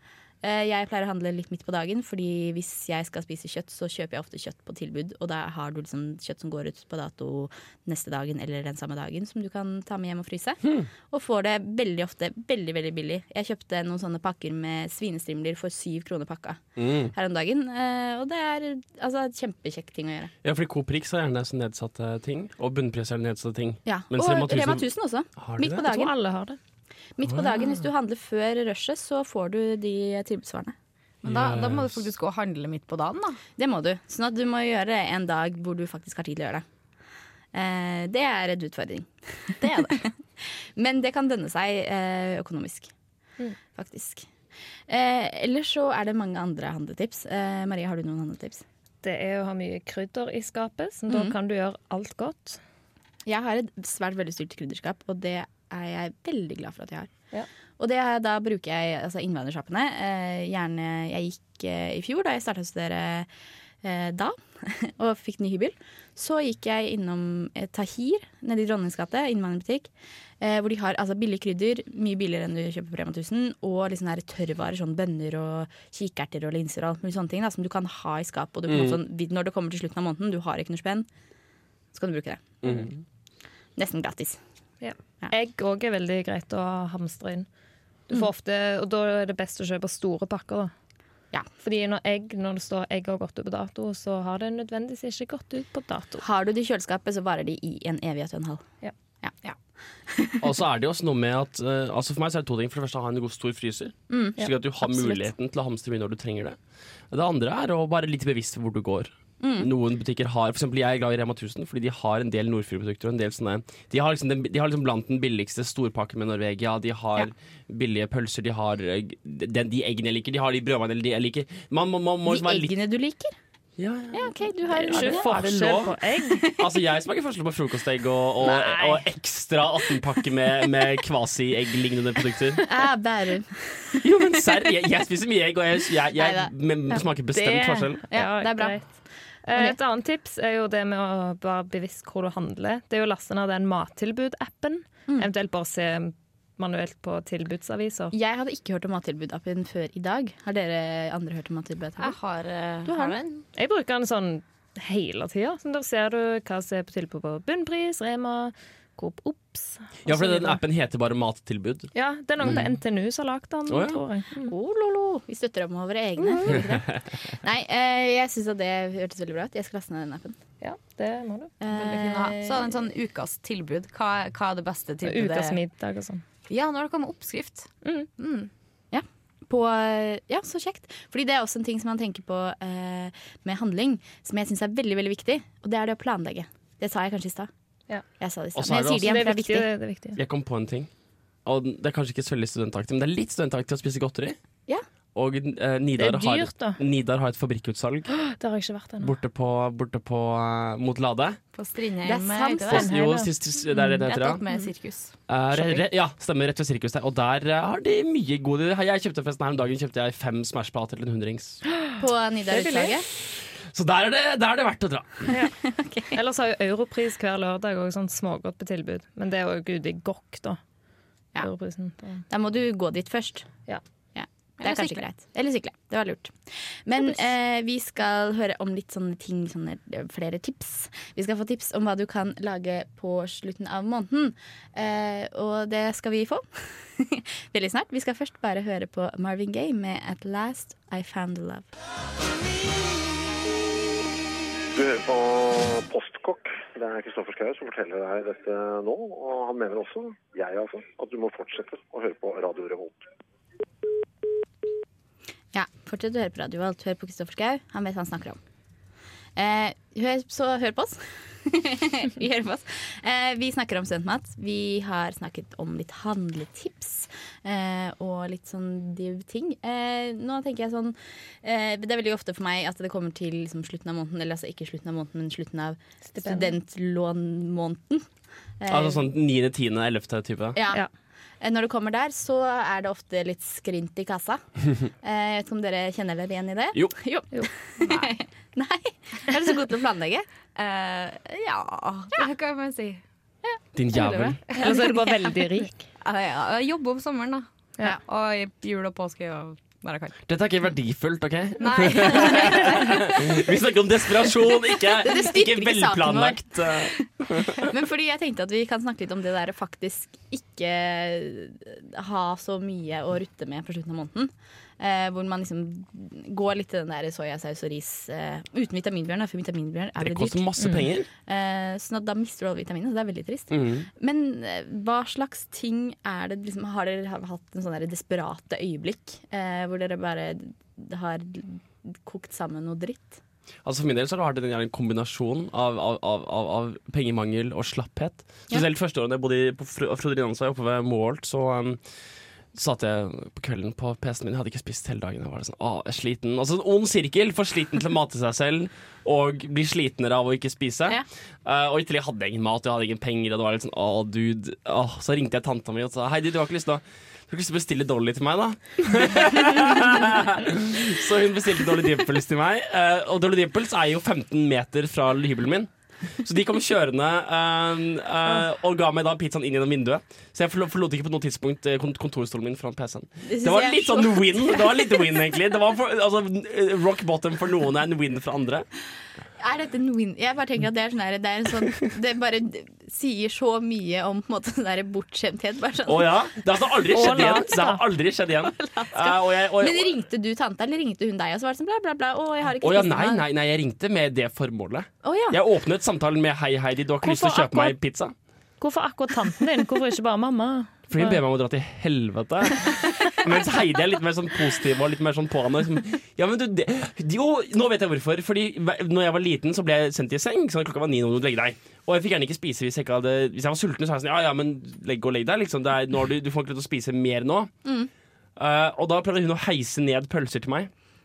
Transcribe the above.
jeg pleier å handle litt midt på dagen, Fordi hvis jeg skal spise kjøtt, så kjøper jeg ofte kjøtt på tilbud. Og da har du liksom kjøtt som går ut på dato neste dagen eller den samme dagen, som du kan ta med hjem og fryse. Og får det veldig ofte veldig veldig billig. Jeg kjøpte noen sånne pakker med svinestrimler for syv kroner pakka Mm. her om dagen. eh, og det er altså, en kjempekjekk ting å gjøre. ja, fordi Coop Rix har gjerne nedsatte ting, og bunnpris er nedsatte ting. Ja. Men og Rema 1000 også. Midt på på Jeg tror dagen. alle har det. Midt på dagen Hvis du handler før rushet, så får du de tilbudsvarene. Men da, da må du faktisk gå og handle midt på dagen, da. Det må du. Sånn at du må gjøre en dag hvor du faktisk har tid til å gjøre det. Eh, det er en utfordring. Det er det. Men det kan dønne seg eh, økonomisk, faktisk. Eh, ellers så er det mange andre handletips. Eh, Marie, har du noen handletips? Det er å ha mye krydder i skapet, så mm. da kan du gjøre alt godt. Jeg har et svært veldig velutstyrt krydderskap, og det er jeg veldig glad for at jeg har. Ja. Og det, da bruker jeg altså innvandrersjappene. Eh, gjerne Jeg gikk eh, i fjor, da jeg starta å studere eh, da, og fikk ny hybel. Så gikk jeg innom eh, Tahir nede i Dronningens gate, innvandrerbutikk. Eh, hvor de har altså, billige krydder, mye billigere enn du kjøper på Rema 1000. Og liksom her tørrvarer, sånn bønner og kikerter og linser og alt mulig sånne ting. Da, som du kan ha i skapet. Og du, på en sånn, når det kommer til slutten av måneden, du har ikke noe spenn, så kan du bruke det. Mm. Nesten gratis. Ja. Ja. Egg òg er veldig greit å hamstre inn. Du får ofte, og da er det best å kjøpe store pakker. da. Ja. Fordi når, egg, når det står egg har gått ut på dato, så har det nødvendigvis ikke gått ut på dato. Har du det i kjøleskapet, så varer de i en evighet og en halv. Ja. Og så er det jo også noe med at uh, altså For meg så er det to ting. For det første å ha en god stor fryser. slik at du har absolutt. muligheten til å hamstre mye når du trenger det. Det andre er å være litt bevisst hvor du går. Noen butikker har For eksempel jeg er glad i Rema 1000 fordi de har en del Nordfjord-produkter. De har liksom, den, de har liksom blant den billigste storpakken med Norvegia. De har billige pølser, de har eh, den, de eggene jeg liker, de har de brødvannene jeg liker. Man man, man må De liksom være litt eggene du liker? ja, ja. Ja, ok, du har ikke forskjell på egg. Altså Jeg smaker forskjell på frokostegg og, og, og ekstra 18-pakke med, med kvasi-egg-lignende produkter. Ja, Bærum. Jo, men serr, jeg, jeg spiser mye egg, og jeg, jeg, jeg, smaker bestemt forskjell. Ja, det er bra. Eh, Et annet tips er jo det med å være bevisst hvor du handler. Det er jo å laste ned den mattilbud-appen. Mm. Eventuelt bare se manuelt på tilbudsaviser. Jeg hadde ikke hørt om Mattilbud-appen før i dag. Har dere andre hørt om Jeg Mattilbud-appen? har, eh, Du har har den. Jeg bruker den sånn hele tida. Så da ser du hva som er på tilbud på bunnpris, Rema, Coop OBS. Ja, for den appen heter bare Mattilbud. Ja, det er noen på NTNU som har lagd den, oh, ja. tror jeg. Mm. Oh, lolo. Vi støtter opp med våre egne. det? Nei, eh, jeg syns at det hørtes veldig bra ut. Jeg skal laste ned den appen. Ja, det må du. Eh. Så en sånn ukas tilbud. Hva, hva er det beste tilbudet? Ukas middag og sånn. Ja, nå har det kommet oppskrift. På, eh, ja, så kjekt. Fordi det er også en ting som man tenker på eh, med handling, som jeg syns er veldig veldig viktig. Og det er det å planlegge. Det sa jeg kanskje i stad. Ja. Jeg sa det i stad. er Men jeg sier det igjen, for er det er viktig. Det er viktig. Jeg kom på en ting. Og det er kanskje ikke så veldig studentaktig, men det er litt studentaktig å spise godteri. Ja. Og eh, Det Nidar, er har, dyrt, da. Nidar har et fabrikkutsalg Det har jeg ikke vært ennå. borte på, borte på eh, mot Lade. På Strindheim. Det er sant, heter Og, det. jo, sist, sist, det er det det heter, ja. opp med sirkus. Eh, re, re, ja, stemmer. Rett ved sirkus der. Og der eh, har de mye gode Jeg kjøpte forresten her om dagen kjøpte jeg fem Smash-plater til en hundrings. På Nidar-utslaget. Så der er, det, der er det verdt å dra. Ellers har jo Europris hver lørdag òg sånn smågodt på tilbud. Men det er jo ute i gokk, da. Ja. Europrisen. Da. Da må du gå dit først. Ja. Det er Eller kanskje sykle. greit. Eller sykle. Det var lurt. Men eh, vi skal høre om litt sånne ting, sånne eh, flere tips. Vi skal få tips om hva du kan lage på slutten av måneden. Eh, og det skal vi få veldig snart. Vi skal først bare høre på Marvin Gaye med 'At Last I Found Love'. Du hører på Postkokk. Det er Kristoffer Schau som forteller deg dette nå. Og han mener også, jeg altså, at du må fortsette å høre på Radio Revolt. Ja, fortsett å høre på Radio Revolt. Hør på Kristoffer Schau. Han vet hva han snakker om. Eh, hør, så hør på oss. vi hører på oss. Eh, vi snakker om studentmat. Vi har snakket om litt handletips eh, og litt sånn div ting. Eh, nå tenker jeg sånn eh, Det er veldig ofte for meg at det kommer til liksom, slutten av måneden, eller altså ikke slutten av måneden, men slutten av studentlånmåneden. Eh, Altså sånn 9., 10., 11. type. ja. Ja. Eh, Når det kommer der, så er det ofte litt skrint i kassa. Eh, Jeg vet ikke om dere kjenner dere igjen i det? Jo. Jo. Nei. Nei. Er du så god til å planlegge? Uh, ja, det kan man si. Din jævel. Eller så er du bare veldig rik. Ja, ja, jeg jobber om sommeren, da. Ja. Og i jul og påske og når jeg kan. Dette er ikke verdifullt, OK? Nei. Vi snakker om desperasjon, ikke, ikke velplanlagt. eh, Men fordi jeg tenkte at vi kan snakke litt om det der faktisk ikke ha så mye å rutte med på slutten av måneden. Eh, hvor man liksom går litt til den der soyasaus og ris eh, uten vitaminbjørn, for vitaminbjørn er Det dyrt. koster masse penger. Eh, sånn da mister du alle vitaminene, så det er veldig trist. Mm. Men eh, hva slags ting er det liksom, Har dere hatt en sånn desperate øyeblikk eh, hvor dere bare har kokt sammen noe dritt. Altså For min del så har det vært en, kombinasjon av, av, av, av, pengemangel og slapphet. Spesielt første året jeg bodde på Fro- oppe ved Målt, så um, satt jeg på kvelden på PC-en min. Jeg hadde ikke spist hele dagen. Jeg var sånn, ah, jeg er sliten. Altså en ond sirkel. For sliten til å mate seg selv og bli slitnere av å ikke spise. Ja. Uh, og i tillegg hadde jeg ingen mat, jeg hadde ingen penger. Og det var litt sånn, ah, dude Ah. Så ringte jeg tanta mi og sa Heidi, du har ikke lyst til å har ikke bestille Dolly til meg, da? så hun bestilte Dolly Dimples til meg. eh, og Dolly Dimples er jo 15 meter fra hybelen min. Så de kom kjørende eh, eh, og ga meg da pizzaen inn gjennom vinduet. Så jeg forlo- forlot ikke på noe tidspunkt kontorstolen min foran PC-en. Det var er litt sånn win, Det var litt win egentlig. Det var for, altså, rock bottom for noen er en win for andre. Er dette en win? Jeg bare tenker at det er sånn her, det er en sånn Det bare sier så mye om på en måte sånn der bortskjemthet. Bare sånn. Å ja. Det har altså aldri skjedd igjen. Det har aldri skjedd igjen. Eh, og jeg, og, Men ringte du tanta, eller ringte hun deg? Og så var det sånn bla, bla, bla. Å, jeg har ikke Å ja, spist nei, nei, nei, jeg ringte med det formålet. Å ja. Jeg åpnet samtalen med 'Hei, Heidi, du har ikke lyst til å Hvorfor kjøpe meg pizza'? Hvorfor akkurat tanten din? Hvorfor ikke bare mamma? Fordi hun ber meg om å dra til helvete. Mens Heidi er litt mer sånn positiv og litt mer sånn på henne. Liksom. Ja, men du, det, jo, nå vet jeg hvorfor. Fordi hver- når jeg var liten, så ble jeg sendt i seng. Så klokka var ni når du legge deg. Og jeg fikk gjerne ikke spise hvis jeg, ikke hadde, hvis jeg var sulten. Så var jeg sånn, ja, ja, men legg og legg deg. Liksom. Det er, nå har du, du får ikke lov til å spise mer nå. Eh, og da prøvde hun å heise ned pølser til meg.